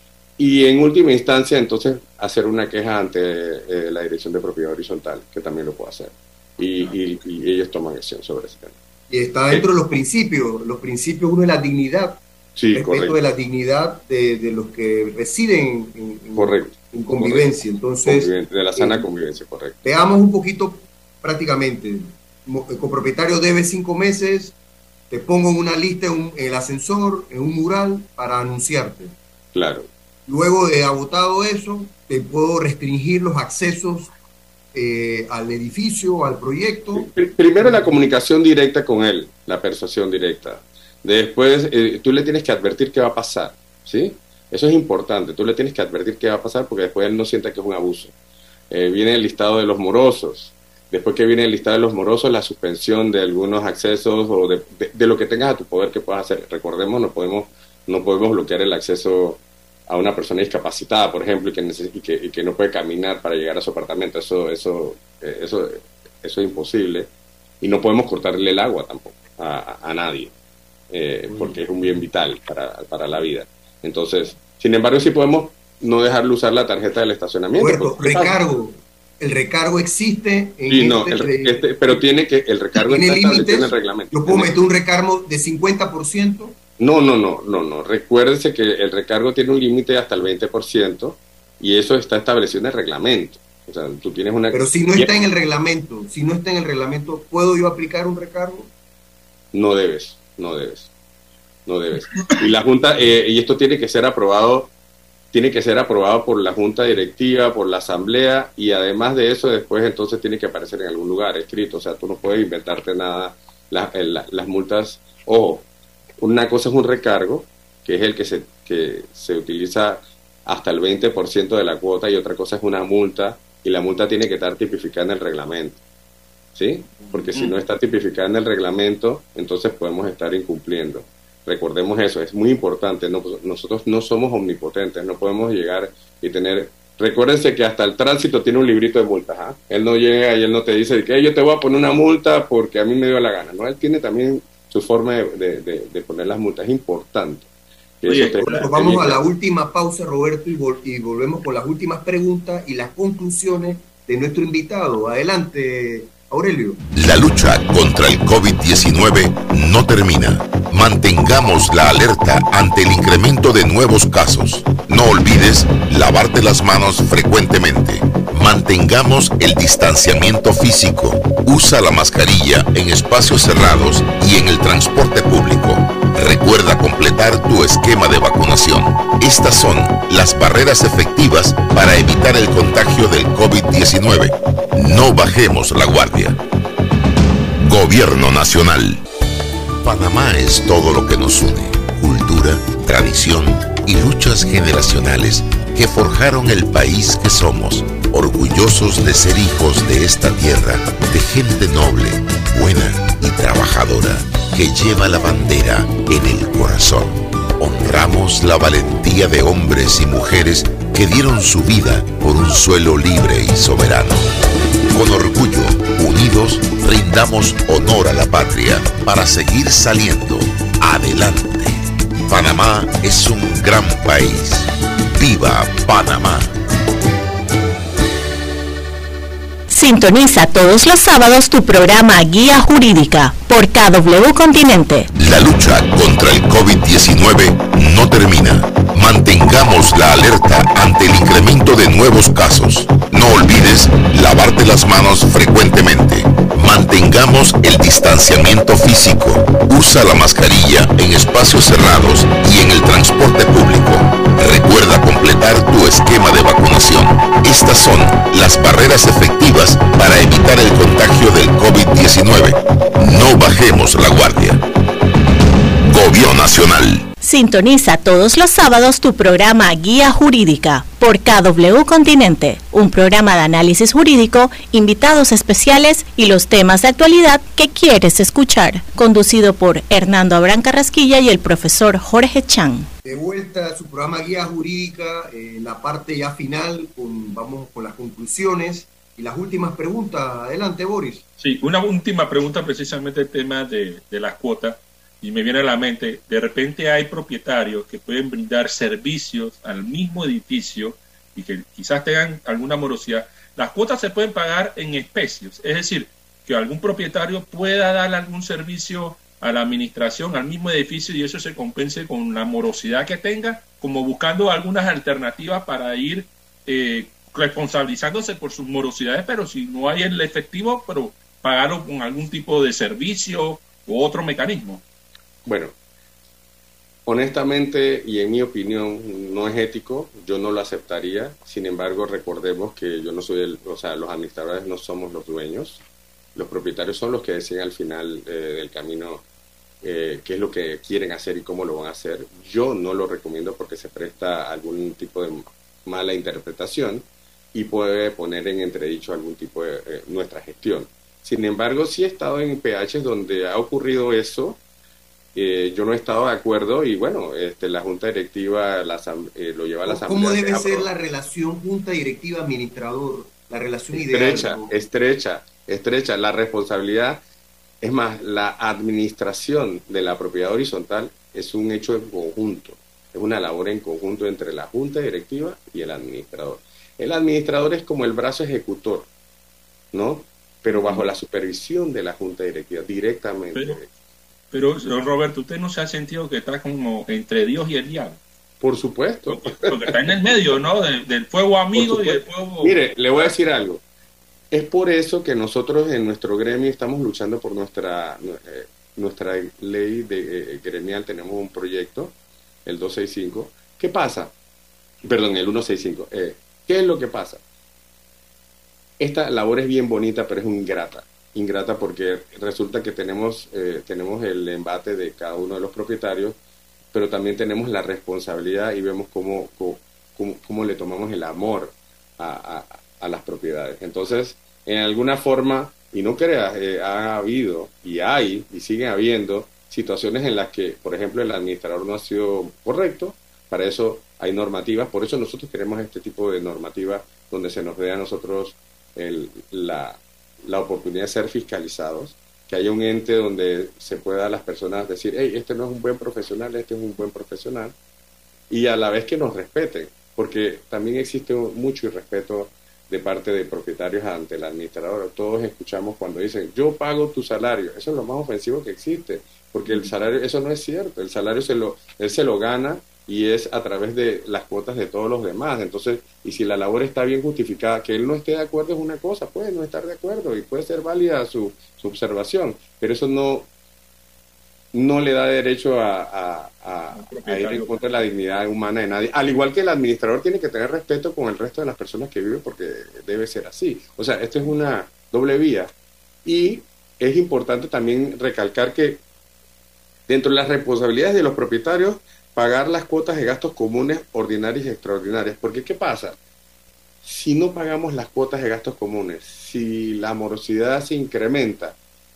Y en última instancia, entonces, hacer una queja ante eh, la dirección de propiedad horizontal, que también lo puede hacer. Y, ellos toman acción sobre ese tema. Y está dentro de los principios. Los principios, uno es la dignidad sí, respeto de la dignidad de, de los que residen en, correcto, en convivencia. Entonces, de la sana eh, convivencia, correcto. Veamos un poquito prácticamente. El copropietario debe cinco meses, te pongo en una lista en, el ascensor, en un mural, para anunciarte. Claro. Luego de agotado eso, te puedo restringir los accesos eh, al edificio, al proyecto. Primero la comunicación directa con él, la persuasión directa. Después, eh, tú le tienes que advertir qué va a pasar, ¿sí? Eso es importante, tú le tienes que advertir qué va a pasar porque después él no sienta que es un abuso. Eh, viene el listado de los morosos, después que viene el listado de los morosos, la suspensión de algunos accesos o de, lo que tengas a tu poder que puedas hacer. Recordemos, no podemos, no podemos bloquear el acceso a una persona discapacitada, por ejemplo, y que, y que, no puede caminar para llegar a su apartamento. Eso, eso, eh, eso, eso es imposible. Y no podemos cortarle el agua tampoco a nadie. Eh, porque es un bien vital para, para, la vida. Entonces, sin embargo, sí podemos no dejarle usar la tarjeta del estacionamiento. recargo. El recargo existe en sí, no, este este, pero tiene que el recargo tiene límites. En el reglamento. Yo puedo meter un recargo de 50%. No, no, no, no, no. Recuérdese que el recargo tiene un límite hasta el 20% y eso está establecido en el reglamento. O sea, tú tienes una Pero si no está en el reglamento, si no está en el reglamento, ¿puedo yo aplicar un recargo? No debes no debes. No debes. Y la Junta, eh, y esto tiene que ser aprobado, tiene que ser aprobado por la Junta Directiva, por la Asamblea, y además de eso, después entonces tiene que aparecer en algún lugar escrito. O sea, tú no puedes inventarte nada. las multas, ojo, una cosa es un recargo, que es el que se, que se utiliza hasta el 20% de la cuota, y otra cosa es una multa, y la multa tiene que estar tipificada en el reglamento. ¿sí? Porque si no está tipificada en el reglamento, entonces podemos estar incumpliendo. Recordemos eso, es muy importante. nosotros no somos omnipotentes, no podemos llegar y tener. Recuérdense que hasta el tránsito tiene un librito de multas. ¿ah? Él no llega y él no te dice que yo te voy a poner una multa porque a mí me dio la gana. No, él tiene también su forma de, poner las multas. Es importante. vamos a la última pausa, Roberto, y, y volvemos con las últimas preguntas y las conclusiones de nuestro invitado. Adelante, Aurelio. La lucha contra el COVID-19 no termina. Mantengamos la alerta ante el incremento de nuevos casos. No olvides lavarte las manos frecuentemente. Mantengamos el distanciamiento físico. Usa la mascarilla en espacios cerrados y en el transporte público. Recuerda completar tu esquema de vacunación. Estas son las barreras efectivas para evitar el contagio del COVID-19. No bajemos la guardia. Gobierno Nacional. Panamá es todo lo que nos une. Cultura, tradición y luchas generacionales que forjaron el país que somos. Orgullosos de ser hijos de esta tierra, de gente noble, buena y trabajadora que lleva la bandera en el corazón. Honramos la valentía de hombres y mujeres que dieron su vida por un suelo libre y soberano. Con orgullo, unidos, rindamos honor a la patria para seguir saliendo adelante. Panamá es un gran país. ¡Viva Panamá! Sintoniza todos los sábados tu programa Guía Jurídica por KW Continente. La lucha contra el COVID-19 no termina. Mantengamos la alerta ante el incremento de nuevos casos. No olvides lavarte las manos frecuentemente. Mantengamos el distanciamiento físico. Usa la mascarilla en espacios cerrados y en el transporte público. Recuerda completar tu esquema de vacunación. Estas son las barreras efectivas para evitar el contagio del COVID-19. No bajemos la guardia. Gobierno Nacional. Sintoniza todos los sábados tu programa Guía Jurídica por KW Continente, un programa de análisis jurídico, invitados especiales y los temas de actualidad que quieres escuchar, conducido por Hernando Abrán Carrasquilla y el profesor Jorge Chan. De vuelta a su programa Guía Jurídica, en la parte ya final, con, vamos con las conclusiones y las últimas preguntas. Adelante, Boris. Sí, una última pregunta precisamente el tema de, de las cuotas y me viene a la mente, de repente hay propietarios que pueden brindar servicios al mismo edificio y que quizás tengan alguna morosidad. Las cuotas se pueden pagar en especies, es decir, que algún propietario pueda dar algún servicio a la administración, al mismo edificio y eso se compense con la morosidad que tenga, como buscando algunas alternativas para ir eh, responsabilizándose por sus morosidades, pero si no hay el efectivo, pero pagarlo con algún tipo de servicio u otro mecanismo. Bueno, honestamente y en mi opinión no es ético, yo no lo aceptaría. Sin embargo, recordemos que yo no soy el, o sea, los administradores no somos los dueños. Los propietarios son los que deciden al final eh, del camino eh, qué es lo que quieren hacer y cómo lo van a hacer. Yo no lo recomiendo porque se presta algún tipo de mala interpretación y puede poner en entredicho algún tipo de eh, nuestra gestión. Sin embargo, sí he estado en PH donde ha ocurrido eso eh, yo no he estado de acuerdo y bueno, este, la junta directiva la, eh, lo lleva a la asamblea. ¿Cómo debe ser la relación junta directiva administrador? La relación estrecha, ideal. Estrecha, estrecha. La responsabilidad, es más, la administración de la propiedad horizontal es un hecho en conjunto. Es una labor en conjunto entre la junta directiva y el administrador. El administrador es como el brazo ejecutor, ¿no? Pero bajo la supervisión de la junta directiva, directamente. Pero, Roberto, ¿usted no se ha sentido que está como entre Dios y el diablo? Por supuesto. Porque, está en el medio, ¿no? Del, fuego amigo y del fuego... Mire, le voy a decir algo. Es por eso que nosotros en nuestro gremio estamos luchando por nuestra, eh, nuestra ley de, eh, gremial. Tenemos un proyecto, el 265. ¿Qué pasa? Perdón, el 165. Eh, ¿Qué es lo que pasa? Esta labor es bien bonita, pero es ingrata ingrata porque resulta que tenemos, eh, tenemos el embate de cada uno de los propietarios, pero también tenemos la responsabilidad y vemos cómo, cómo, le tomamos el amor a, a, las propiedades. Entonces, en alguna forma, y no creas, eh, ha habido y hay y sigue habiendo situaciones en las que, por ejemplo, el administrador no ha sido correcto, para eso hay normativas, por eso nosotros queremos este tipo de normativas donde se nos dé a nosotros el, la, la oportunidad de ser fiscalizados, que haya un ente donde se pueda las personas decir, hey, este no es un buen profesional, este es un buen profesional, y a la vez que nos respeten, porque también existe mucho irrespeto de parte de propietarios ante el administrador. Todos escuchamos cuando dicen, yo pago tu salario. Eso es lo más ofensivo que existe, porque el salario, eso no es cierto. El salario se lo, él se lo gana y es a través de las cuotas de todos los demás. Entonces, y si la labor está bien justificada, que él no esté de acuerdo es una cosa, puede no estar de acuerdo y puede ser válida su, su observación, pero eso no, no le da derecho a, a, ir en contra de la dignidad humana de nadie. Al igual que el administrador tiene que tener respeto con el resto de las personas que viven porque debe ser así. O sea, esto es una doble vía. Y es importante también recalcar que dentro de las responsabilidades de los propietarios pagar las cuotas de gastos comunes ordinarios y extraordinarias. Porque ¿qué pasa? Si no pagamos las cuotas de gastos comunes, si la morosidad se incrementa,